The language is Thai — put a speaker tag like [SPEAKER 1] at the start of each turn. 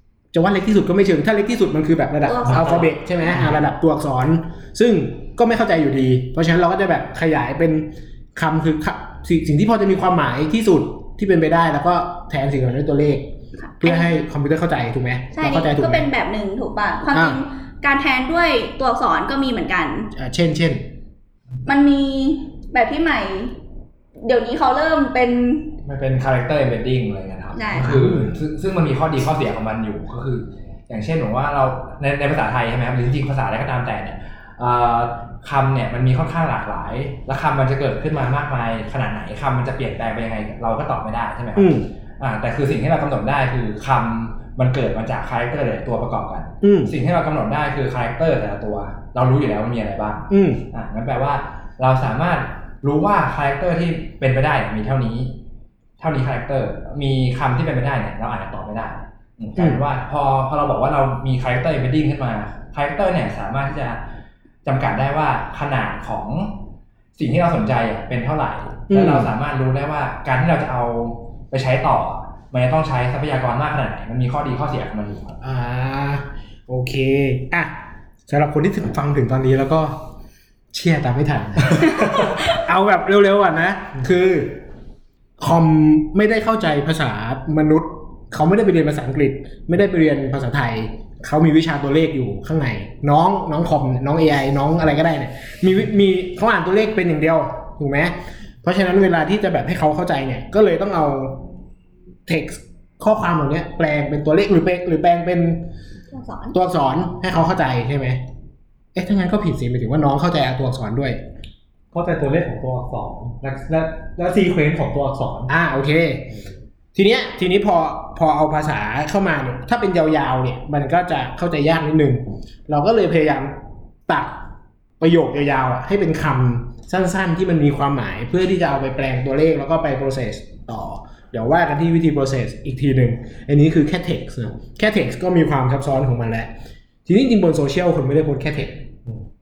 [SPEAKER 1] จะว่าเล็กที่สุดก็ไม่เชิง ถ้าเล็กที่สุดมันคือแบบระดับ
[SPEAKER 2] ตัวอั
[SPEAKER 1] อั
[SPEAKER 2] กษร
[SPEAKER 1] ลฟาเบตใช่ไหมอ่าระดับตัวอักษร ซึ่งก็ไม่เข้าใจอยู่ดี เพราะฉะนั้นเราก็จะแบบขยายเป็นคำคือคำสิ่งสิ่งที่พอจะมีความหมายที่สุดที่เป็นไปได้ แล้วก็แทนสิ่งเหล่านี้ด้วยตัวเลข
[SPEAKER 2] ค่ะ
[SPEAKER 1] เพื่อให้คอมพิวเตอร์เข้าใจถูกไหม
[SPEAKER 2] ใช่
[SPEAKER 1] เราเข้าใจถู
[SPEAKER 2] นี่
[SPEAKER 1] ก
[SPEAKER 2] ก็
[SPEAKER 1] ไหม
[SPEAKER 2] เป็นแบบหนึ่งถูกป่ะความ
[SPEAKER 1] อ่า
[SPEAKER 2] จริงการแทนด้วยตัวอักษรก็มีเหมือนกัน
[SPEAKER 1] อ่าเช่นเช่น
[SPEAKER 2] มันมีแบบที่ใหม่ เดี๋ยวนี้เขาเริ่มเป็น
[SPEAKER 3] มันเป็น character embedding เลยนะครับ
[SPEAKER 2] ใช่
[SPEAKER 3] ก็คือซึ่งซึ่งมันมีข้อดีข้อเสียของมันอยู่ก็คือ อย่างเช่นผมว่าเราในในภาษาไทยใช่ไหมครับหรือจริงๆภาษาอะไรก็ตามแต่เนี่ยเอ่อคำเนี่ยมันมีค่อนข้างหลากหลาย และคำมันจะเกิดขึ้นมามากมายขนาดไหนคำมันจะเปลี่ยนแปลงไปยังไง เราก็ตอบไม่ได้ใช่ไหมครับ
[SPEAKER 1] อืม
[SPEAKER 3] อ่าแต่คือสิ่งที่เรากำหนดได้คือคำมันเกิดมาจาก character หลายตัวประกอบกัน
[SPEAKER 1] อืม
[SPEAKER 3] สิ่งที่เรากำหนดได้คือ character แต่ละตัว เรารู้อยู่แล้วมันมีอะไรบ้าง
[SPEAKER 1] อืม
[SPEAKER 3] อ่ะนั่นแปลว่าเราสามารถรู้ว่าคาแรคเตอร์ที่เป็นไปได้เนี่ยมีเท่านี้ เท่านี้คาแรคเตอร์มีคำที่เป็นไปได้เนี่ยเราอาจจะตอบไม่ได้อืมกลายเป็นว่าพอพอเราบอกว่าเรามีคาแรคเตอร์เ m b e d d i n g ขึ้นมาคาแรคเตอร์เนี่ยสามารถที่จะจำกัดได้ว่าขนาดของสิ่งที่เราสนใจอ่ะเป็นเท่าไหร่แล้วเราสามารถรู้ได้ว่าการที่เราจะเอาไปใช้ต่อ มันจะต้องใช้ทรัพยากรมากขนาดไหนมันมีข้อดีข้อเสียของมันอยู่ครับ
[SPEAKER 1] อ่าโอเคอ่ะสำหรับคนที่ถึงฟังถึงตอนนี้แล้วก็เชี่ยตามไม่ทัน เอาแบบเร็วๆก่อนนะ คือคอมไม่ได้เข้าใจภาษามนุษย์ เขาไม่ได้ไปเรียนภาษาอังกฤษ ไม่ได้ไปเรียนภาษาไทย เขามีวิชาตัวเลขอยู่ข้างใน น้องน้องคอมน้อง AI น้องอะไรก็ได้เนี่ยมีวิมีเขาอ่านตัวเลขเป็นอย่างเดียวถูกไหมเพราะฉะนั้นเวลาที่จะแบบให้เขาเข้าใจเนี่ย ก็เลยต้องเอา text ข้อความเหล่านี้แปลงเป็นตัวเลขหรือแปลงหรือแปลงเป็น
[SPEAKER 2] ตัวอักษร
[SPEAKER 1] ตัวอักษรให้เขาเข้าใจใช่ไหม เอ๊ะ ถ้างั้นก็ผิดสิหมายถึงว่าน้องเข้าใจตัวอักษรด้วย
[SPEAKER 4] เข้าใจตัวเลขของตัวอักษรและและและซีเควนซ์ของตัวอักษร
[SPEAKER 1] อ่า โอเค ทีเนี้ย ทีนี้พอ พอเอาภาษาเข้ามาเนี่ย ถ้าเป็นยาวๆ เนี่ย มันก็จะเข้าใจยากนิดนึง เราก็เลยพยายามตัดประโยคยาวๆอะให้เป็นคำสั้นๆ ที่มันมีความหมาย เพื่อที่จะเอาไปแปลงตัวเลขแล้วก็ไป process ต่อ เดี๋ยวว่ากันที่วิธี process อีกทีหนึ่ง อันนี้คือแค่ text นะแค่ text ก็มีความซับซ้อนของมันแล้ว ทีนี้จริงๆบนโซเชียลคนไม่ได้โพสต์แค่ text
[SPEAKER 4] อืม